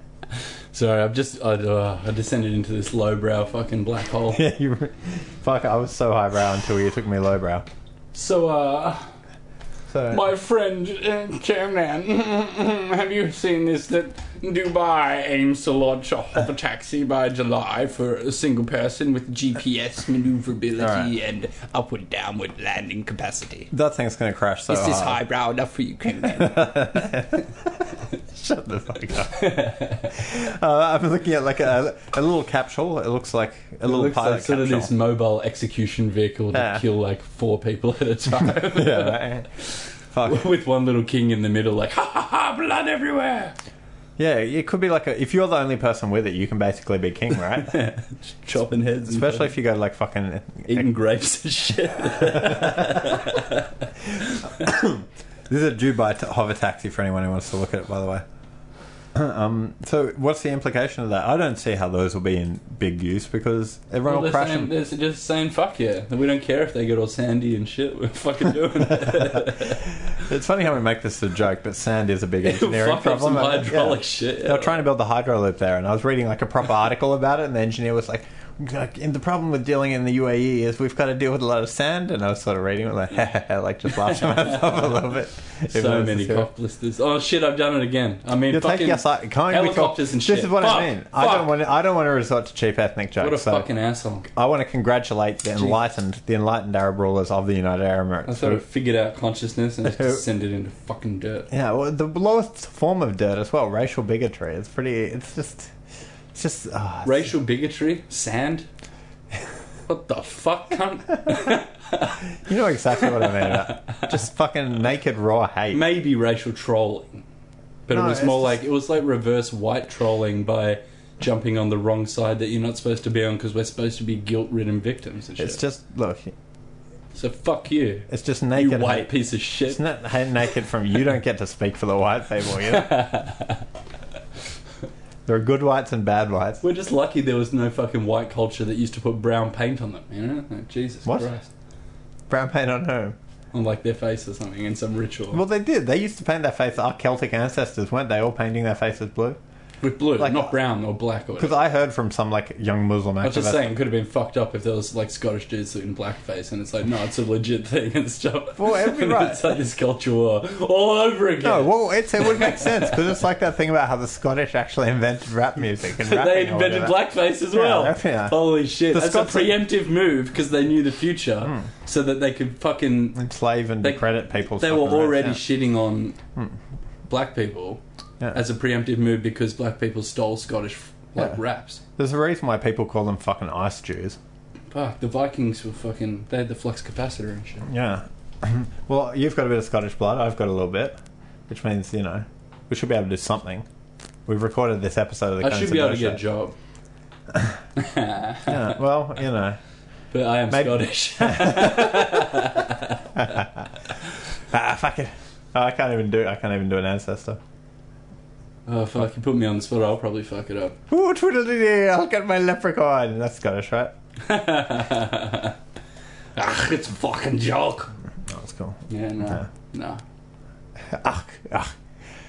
sorry, I've just I, uh, I descended into this lowbrow fucking black hole. Yeah, you. Fuck, I was so highbrow until you took me lowbrow. So, uh, So My friend, uh, Chairman, have you seen this? That Dubai aims to launch a hover taxi by July for a single person with GPS maneuverability Alright. and upward downward landing capacity. that thing's gonna crash so Is this hard. highbrow enough for you, Chairman? Shut the fuck up. uh, I'm looking at like a, a little capsule. It looks like a a little looks pilot like sort of capsule. this mobile execution vehicle to Yeah. kill like four people at a time, yeah, right. Fuck. with one little king in the middle, like ha ha ha, blood everywhere. Yeah, it could be like a, if you're the only person with it, you can basically be king, right? chopping heads, and Especially if you go to like fucking eating grapes and shit. This is a Dubai t- hover taxi for anyone who wants to look at it, by the way. um, so, what's the implication of that? I don't see how those will be in big use because everyone will they're crash saying- them. they're just saying fuck yeah. We don't care if they get all sandy and shit. We're fucking doing it. It's funny how we make this a joke, but sand is a big engineering fuck up problem. some Yeah. hydraulic shit. They were trying to build the hydro loop there, and I was reading like a proper article about it, and the engineer was like, like, "And the problem with dealing in the UAE is we've got to deal with a lot of sand." And I was sort of reading it like, like just laughed at myself a little bit. Even though so it's many a serious- cop blisters. Oh shit, I've done it again. I mean, You're fucking, taking us like can't we talk- helicopters and This shit. is what Fuck, I mean. I don't fuck. want. To, I don't want to resort to cheap ethnic jokes. what a so fucking asshole. I want to congratulate the enlightened, the enlightened Arab rulers of the United Arab I Emirates. sort of figured out consciousness and Who- just send it into fucking dirt. yeah, well, the lowest form of dirt as well, racial bigotry. It's pretty. It's just. It's just. ah, it's- Racial bigotry, sand. What the fuck? cunt? you know exactly what I mean. About. Just fucking naked raw hate. Maybe racial trolling, but No, it was it's more just- like it was like reverse white trolling by jumping on the wrong side that you're not supposed to be on because we're supposed to be guilt-ridden victims and shit. It's just look. so fuck you, It's just you naked. white hate. piece of shit. It's not hate naked from you. Don't get to speak for the white people. You know? there are good whites and bad whites. We're just lucky there was no fucking white culture that used to put brown paint on them, you know? Like, Jesus What? Christ. Brown paint on whom? On like their face or something in some ritual. Well, they did. They used to paint their face. Our Celtic ancestors weren't they all painting their faces blue? With blue, like- uh, not brown or black or Because whatever. I heard from some like young Muslim I was just activist. saying, it could have been fucked up if there was like Scottish dudes in blackface, and it's like, no, it's a legit thing and stuff. Well, it'd be And right. It's like this culture war all over again. No, well, it's, it would make sense because it's like that thing about how the Scottish actually invented rap music and rapping they or invented whatever. blackface as well. Yeah, yeah. Holy shit! The That's Scots- Hmm. a preemptive move because they knew the future, so that they could fucking enslave and They- credit people. they were already shitting on black people Hmm. Yeah. as a preemptive move because black people stole Scottish like Yeah. raps. There's a reason why people call them fucking ice Jews. Fuck, the Vikings were fucking. They had the flux capacitor and shit. Yeah. well, you've got a bit of Scottish blood. I've got a little bit, which means you know we should be able to do something. We've recorded this episode of the. I Guns should and be able to Bullshit. get a job, Yeah, well, you know. but I am Maybe- Scottish. Ah, fuck it. Oh, I can't even do. I can't even do an ancestor. oh fuck, you put me on the spot. I'll probably fuck it up. Ooh, twiddle-dee-dee, I'll get my leprechaun. That's Scottish, right? Ach, Ah, it's a fucking joke. Oh, that's cool. Yeah, no, no. Ach, ach.